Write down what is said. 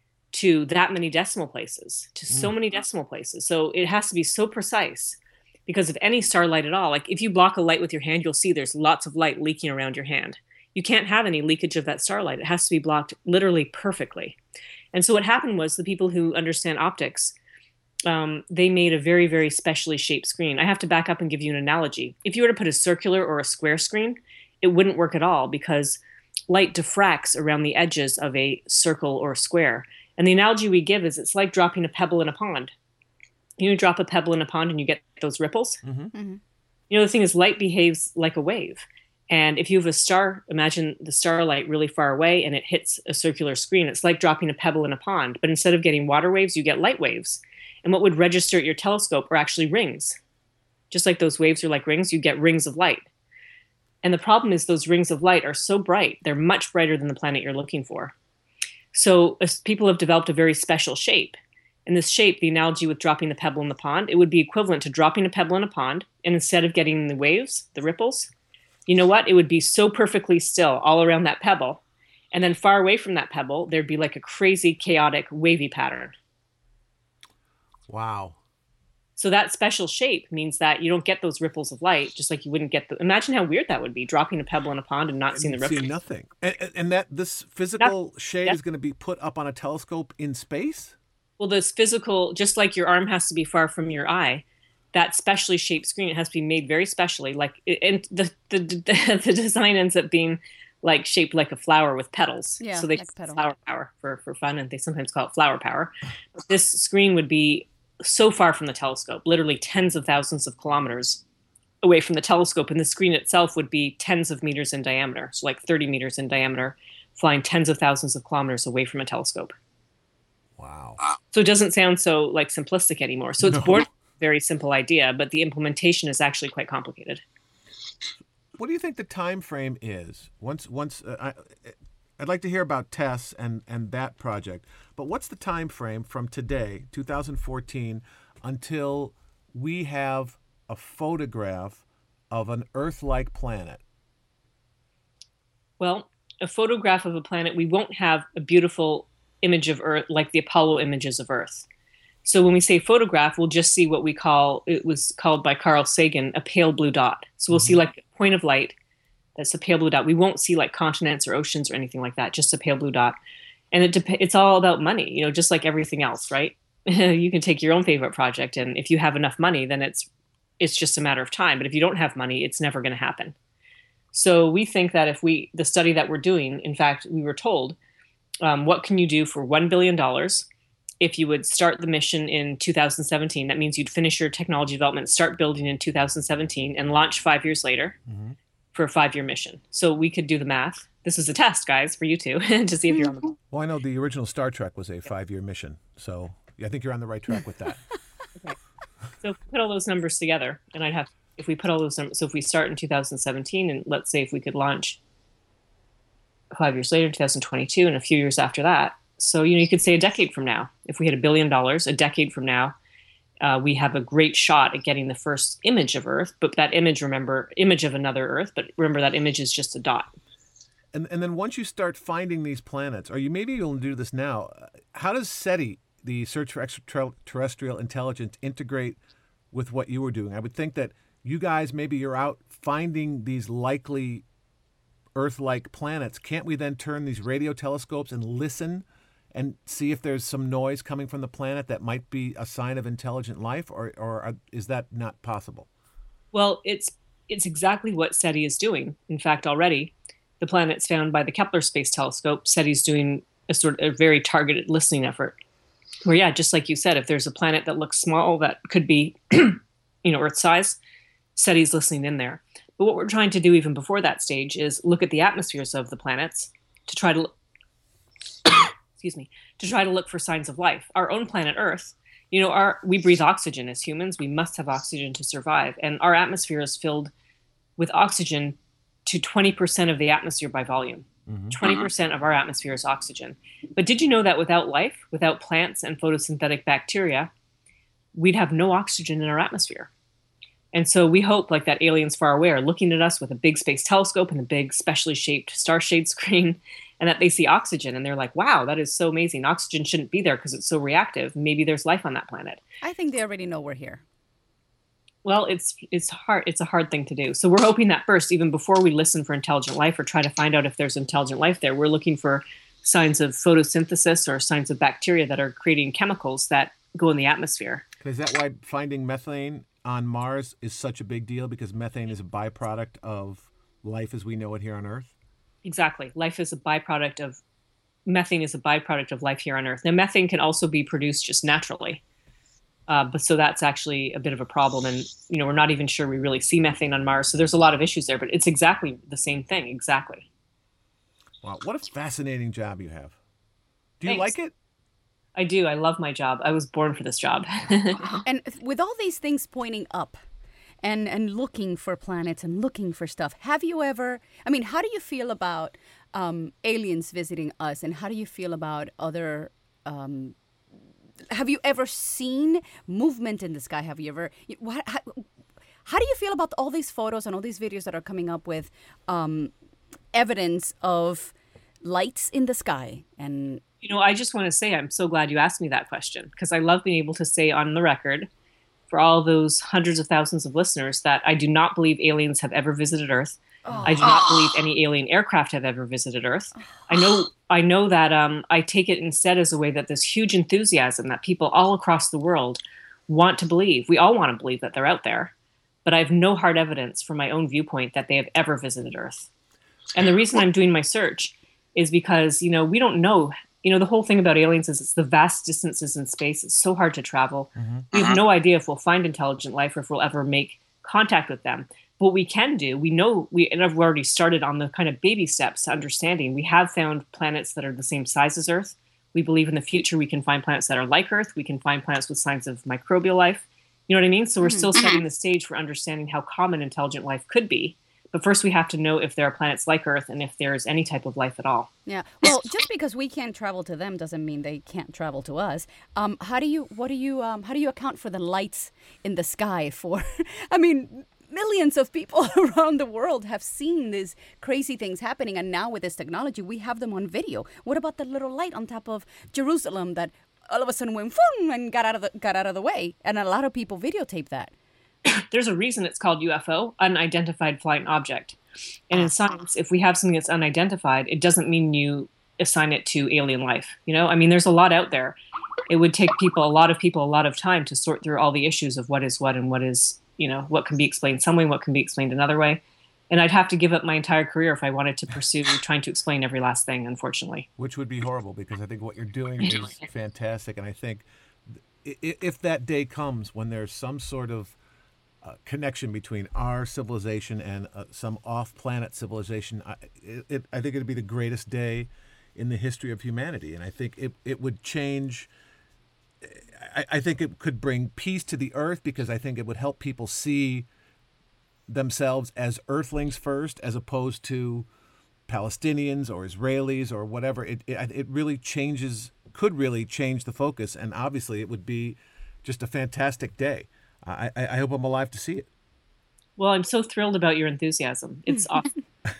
to that many decimal places, to so mm. many decimal places. So it has to be so precise because of any starlight at all. Like if you block a light with your hand, you'll see there's lots of light leaking around your hand. You can't have any leakage of that starlight. It has to be blocked literally perfectly. And so what happened was the people who understand optics, um, they made a very, very specially shaped screen. I have to back up and give you an analogy. If you were to put a circular or a square screen, it wouldn't work at all because light diffracts around the edges of a circle or a square. And the analogy we give is it's like dropping a pebble in a pond. You know, drop a pebble in a pond and you get those ripples. You know, the thing is, light behaves like a wave. And if you have a star, imagine the starlight really far away and it hits a circular screen. It's like dropping a pebble in a pond. But instead of getting water waves, you get light waves. And what would register at your telescope are actually rings. Just like those waves are like rings, you get rings of light. And the problem is, those rings of light are so bright, they're much brighter than the planet you're looking for. So people have developed a very special shape. And this shape, the analogy with dropping the pebble in the pond, it would be equivalent to dropping a pebble in a pond. And instead of getting the waves, the ripples, you know what? It would be so perfectly still all around that pebble. And then far away from that pebble, there'd be like a crazy, chaotic, wavy pattern. Wow. So that special shape means that you don't get those ripples of light, just like you wouldn't get the. Imagine how weird that would be, dropping a pebble in a pond and not seeing the And ripples. seeing nothing. And, and- and that this physical shade yeah. is going to be put up on a telescope in space? Well, this physical, just like your arm has to be far from your eye, that specially shaped screen it has to be made very specially. Like, and the the the, the design ends up being like shaped like a flower with petals. Yeah, so they like a petal. flower power for for fun, and they sometimes call it flower power. But this screen would be so far from the telescope, literally tens of thousands of kilometers away from the telescope, and the screen itself would be tens of meters in diameter, so like 30 meters in diameter, flying tens of thousands of kilometers away from a telescope. Wow. So it doesn't sound so like simplistic anymore. So it's born very simple idea, but the implementation is actually quite complicated. What do you think the time frame is? Once once uh, I I'd like to hear about TESS and and that project. But what's the time frame from today, 2014 until we have a photograph of an Earth like planet? Well, a photograph of a planet, we won't have a beautiful image of Earth like the Apollo images of Earth. So when we say photograph, we'll just see what we call it was called by Carl Sagan a pale blue dot. So we'll mm-hmm. see like a point of light that's a pale blue dot. We won't see like continents or oceans or anything like that, just a pale blue dot. And it dep- it's all about money, you know, just like everything else, right? you can take your own favorite project and if you have enough money, then it's it's just a matter of time. But if you don't have money, it's never going to happen. So we think that if we, the study that we're doing, in fact, we were told, um, what can you do for $1 billion if you would start the mission in 2017? That means you'd finish your technology development, start building in 2017, and launch five years later mm-hmm. for a five year mission. So we could do the math. This is a test, guys, for you two to see if you're on the. Well, I know the original Star Trek was a five year mission. So I think you're on the right track with that. okay. So put all those numbers together, and I'd have if we put all those numbers, so if we start in 2017 and let's say if we could launch five years later, 2022, and a few years after that. So, you know, you could say a decade from now, if we had a billion dollars, a decade from now, uh, we have a great shot at getting the first image of Earth. But that image, remember, image of another Earth, but remember that image is just a dot. And, and then once you start finding these planets, or you maybe you'll do this now, how does SETI, the Search for Extraterrestrial Intelligence, integrate with what you were doing? I would think that you guys maybe you're out finding these likely Earth-like planets. Can't we then turn these radio telescopes and listen and see if there's some noise coming from the planet that might be a sign of intelligent life, or or is that not possible? Well, it's it's exactly what SETI is doing. In fact, already the planets found by the Kepler Space Telescope, SETI's doing a sort of a very targeted listening effort. Where yeah, just like you said, if there's a planet that looks small that could be, you know, Earth size, SETI's listening in there. But what we're trying to do even before that stage is look at the atmospheres of the planets to try to excuse me, to try to look for signs of life. Our own planet Earth, you know, our we breathe oxygen as humans. We must have oxygen to survive, and our atmosphere is filled with oxygen to 20% of the atmosphere by volume. Mm-hmm. 20% of our atmosphere is oxygen. But did you know that without life, without plants and photosynthetic bacteria, we'd have no oxygen in our atmosphere? And so we hope, like that aliens far away are looking at us with a big space telescope and a big specially shaped star shade screen, and that they see oxygen and they're like, wow, that is so amazing. Oxygen shouldn't be there because it's so reactive. Maybe there's life on that planet. I think they already know we're here. Well, it's it's hard. It's a hard thing to do. So we're hoping that first, even before we listen for intelligent life or try to find out if there's intelligent life there, we're looking for signs of photosynthesis or signs of bacteria that are creating chemicals that go in the atmosphere. Is that why finding methane on Mars is such a big deal because methane is a byproduct of life as we know it here on Earth? Exactly. Life is a byproduct of methane is a byproduct of life here on Earth. Now, methane can also be produced just naturally. Uh, but so that's actually a bit of a problem, and you know we're not even sure we really see methane on Mars. So there's a lot of issues there, but it's exactly the same thing. Exactly. Wow, what a fascinating job you have. Do you Thanks. like it? I do. I love my job. I was born for this job. and with all these things pointing up and and looking for planets and looking for stuff, have you ever I mean, how do you feel about um, aliens visiting us and how do you feel about other um, have you ever seen movement in the sky? Have you ever what, how, how, do you feel about all these photos and all these videos that are coming up with um, evidence of lights in the sky and you know, I just want to say I'm so glad you asked me that question because I love being able to say on the record for all those hundreds of thousands of listeners that I do not believe aliens have ever visited Earth. Oh. I do not believe any alien aircraft have ever visited Earth. I know I know that um, I take it instead as a way that this huge enthusiasm that people all across the world want to believe. We all want to believe that they're out there, but I have no hard evidence from my own viewpoint that they have ever visited Earth. And the reason I'm doing my search is because you know we don't know you know the whole thing about aliens is it's the vast distances in space. It's so hard to travel. Mm-hmm. we have no idea if we'll find intelligent life or if we'll ever make contact with them. What we can do we know we and i've already started on the kind of baby steps to understanding. We have found planets that are the same size as earth. We believe in the future we can find planets that are like earth. We can find planets with signs of microbial life. You know what i mean? So we're mm-hmm. still setting the stage for understanding how common intelligent life could be But first, we have to know if there are planets like Earth and if there's any type of life at all. Yeah. Well, just because we can't travel to them doesn't mean they can't travel to us. Um, how do you? What do you? Um, how do you account for the lights in the sky? For, I mean, millions of people around the world have seen these crazy things happening, and now with this technology, we have them on video. What about the little light on top of Jerusalem that all of a sudden went boom and got out of the got out of the way? And a lot of people videotape that. There's a reason it's called UFO, unidentified flying object. And in ah. science, if we have something that's unidentified, it doesn't mean you assign it to alien life. You know, I mean, there's a lot out there. It would take people, a lot of people, a lot of time to sort through all the issues of what is what and what is, you know, what can be explained some way, what can be explained another way. And I'd have to give up my entire career if I wanted to pursue trying to explain every last thing, unfortunately. Which would be horrible because I think what you're doing is fantastic. And I think if that day comes when there's some sort of uh, connection between our civilization and uh, some off-planet civilization, I, it, I think it'd be the greatest day in the history of humanity. And I think it, it would change. I, I think it could bring peace to the earth because I think it would help people see themselves as earthlings first, as opposed to Palestinians or Israelis or whatever. It, it it really changes, could really change the focus, and obviously it would be just a fantastic day. I, I, I hope I'm alive to see it. Well, I'm so thrilled about your enthusiasm. It's awesome.